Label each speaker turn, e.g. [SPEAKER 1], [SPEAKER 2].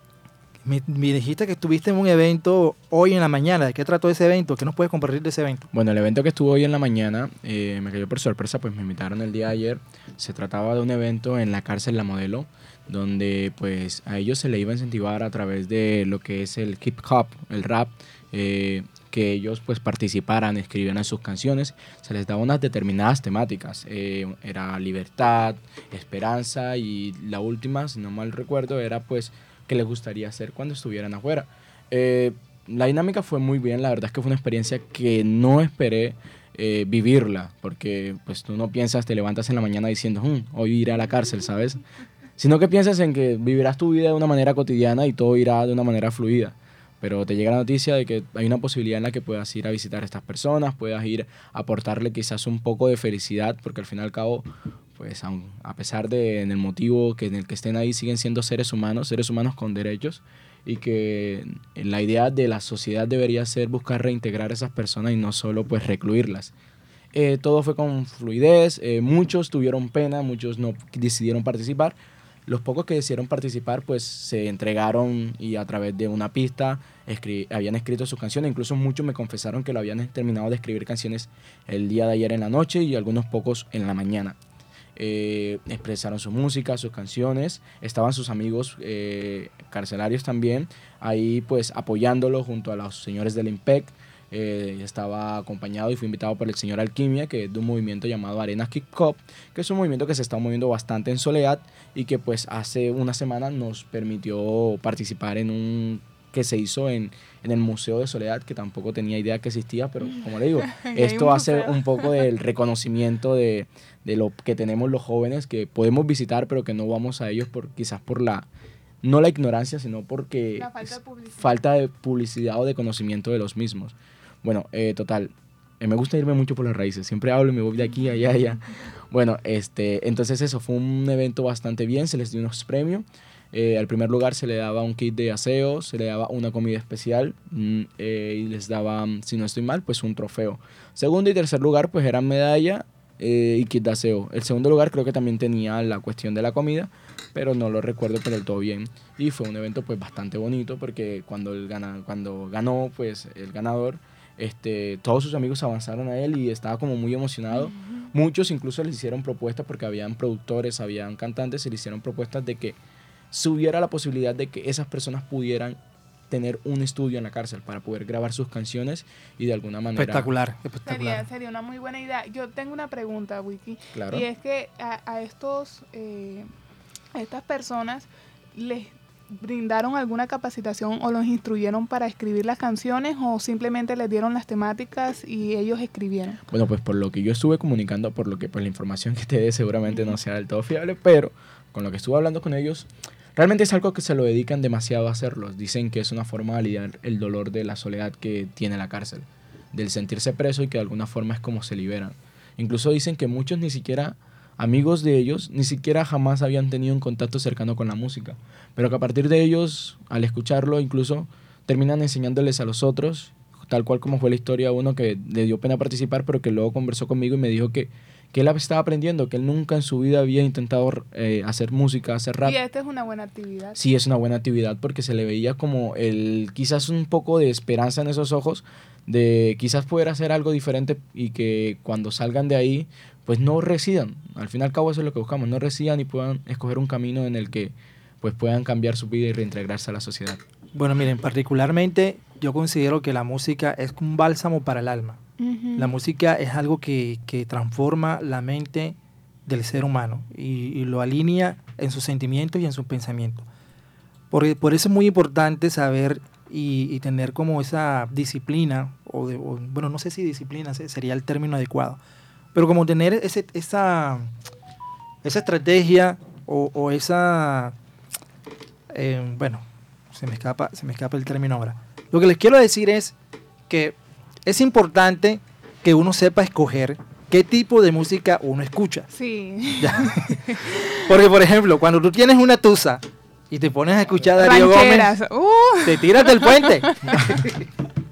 [SPEAKER 1] me, dijiste que estuviste en un evento hoy en la mañana. ¿De qué trató ese evento? ¿Qué nos puedes compartir de ese evento?
[SPEAKER 2] Bueno, el evento que estuvo hoy en la mañana eh, me cayó por sorpresa, pues me invitaron el día de ayer. Se trataba de un evento en la cárcel La Modelo, donde pues a ellos se le iba a incentivar a través de lo que es el hip hop, el rap, eh, que ellos pues participaran, escribieran sus canciones, se les daba unas determinadas temáticas. Eh, era libertad, esperanza y la última, si no mal recuerdo, era pues qué les gustaría hacer cuando estuvieran afuera. Eh, la dinámica fue muy bien, la verdad es que fue una experiencia que no esperé eh, vivirla, porque pues tú no piensas, te levantas en la mañana diciendo, hmm, hoy iré a la cárcel, ¿sabes? Sino que piensas en que vivirás tu vida de una manera cotidiana y todo irá de una manera fluida pero te llega la noticia de que hay una posibilidad en la que puedas ir a visitar a estas personas, puedas ir a aportarle quizás un poco de felicidad, porque al fin y al cabo, pues a pesar de en el motivo que en el que estén ahí, siguen siendo seres humanos, seres humanos con derechos, y que la idea de la sociedad debería ser buscar reintegrar a esas personas y no solo pues recluirlas. Eh, todo fue con fluidez, eh, muchos tuvieron pena, muchos no decidieron participar, los pocos que decidieron participar, pues se entregaron y a través de una pista habían escrito sus canciones. Incluso muchos me confesaron que lo habían terminado de escribir canciones el día de ayer en la noche y algunos pocos en la mañana. Eh, expresaron su música, sus canciones. Estaban sus amigos eh, carcelarios también ahí pues apoyándolo junto a los señores del IMPEC. Eh, estaba acompañado y fue invitado por el señor Alquimia, que es de un movimiento llamado Arena Kick Cup, que es un movimiento que se está moviendo bastante en Soledad y que pues hace una semana nos permitió participar en un que se hizo en, en el Museo de Soledad, que tampoco tenía idea que existía, pero como le digo, esto hace un poco del reconocimiento de, de, lo que tenemos los jóvenes, que podemos visitar, pero que no vamos a ellos por quizás por la, no la ignorancia, sino porque falta de publicidad o de conocimiento de los mismos. Bueno, eh, total, eh, me gusta irme mucho por las raíces. Siempre hablo y me voy de aquí allá, allá. Bueno, este, entonces eso fue un evento bastante bien. Se les dio unos premios. Eh, al primer lugar se le daba un kit de aseo, se le daba una comida especial mm, y les daba, si no estoy mal, pues un trofeo. Segundo y tercer lugar, pues eran medalla y kit de aseo. El segundo lugar creo que también tenía la cuestión de la comida, pero no lo recuerdo por del todo bien. Y fue un evento pues bastante bonito porque cuando, el gana, cuando ganó pues el ganador este, todos sus amigos avanzaron a él y estaba como muy emocionado. Muchos incluso les hicieron propuestas porque habían productores, habían cantantes, y le hicieron propuestas de que subiera la posibilidad de que esas personas pudieran tener un estudio en la cárcel para poder grabar sus canciones y de alguna manera...
[SPEAKER 1] Espectacular, espectacular.
[SPEAKER 3] Sería, una muy buena idea. Yo tengo una pregunta, Wiki.
[SPEAKER 2] Claro.
[SPEAKER 3] Y es que a, estos, eh, a estas personas les brindaron alguna capacitación o los instruyeron para escribir las canciones o simplemente les dieron las temáticas y ellos escribieron?
[SPEAKER 2] Bueno, pues por lo que yo estuve comunicando, por lo que pues la información que te dé seguramente no sea del todo fiable, pero con lo que estuve hablando con ellos, realmente es algo que se lo dedican demasiado a hacerlos. Dicen que es una forma de aliviar el dolor de la soledad que tiene la cárcel, del sentirse preso y que de alguna forma es como se liberan. Incluso dicen que muchos ni siquiera amigos de ellos ni siquiera jamás habían tenido un contacto cercano con la música, pero que a partir de ellos, al escucharlo, incluso terminan enseñándoles a los otros, tal cual como fue la historia uno que le dio pena participar, pero que luego conversó conmigo y me dijo que, que él estaba aprendiendo, que él nunca en su vida había intentado eh, hacer música, hacer rap.
[SPEAKER 3] Y esta es una buena actividad.
[SPEAKER 2] Sí, es una buena actividad porque se le veía como el quizás un poco de esperanza en esos ojos de quizás poder hacer algo diferente y que cuando salgan de ahí pues no residan. Al fin y al cabo eso es lo que buscamos, no residan y puedan escoger un camino en el que pues puedan cambiar su vida y reintegrarse a la sociedad.
[SPEAKER 1] Bueno, miren, particularmente yo considero que la música es un bálsamo para el alma. La música es algo que, que, transforma la mente del ser humano y, lo alinea en sus sentimientos y en sus pensamientos. Por, por eso es muy importante saber y, tener como esa disciplina, o, bueno, no sé si disciplina sería el término adecuado, pero como tener ese, esa, esa estrategia o, esa... Eh, bueno, se me, escapa, se me escapa el término ahora. Lo que les quiero decir es que es importante que uno sepa escoger qué tipo de música uno escucha.
[SPEAKER 3] Sí.
[SPEAKER 1] Porque, por ejemplo, cuando tú tienes una tusa y te pones a escuchar a Darío Gómez, uh. te tiras del puente.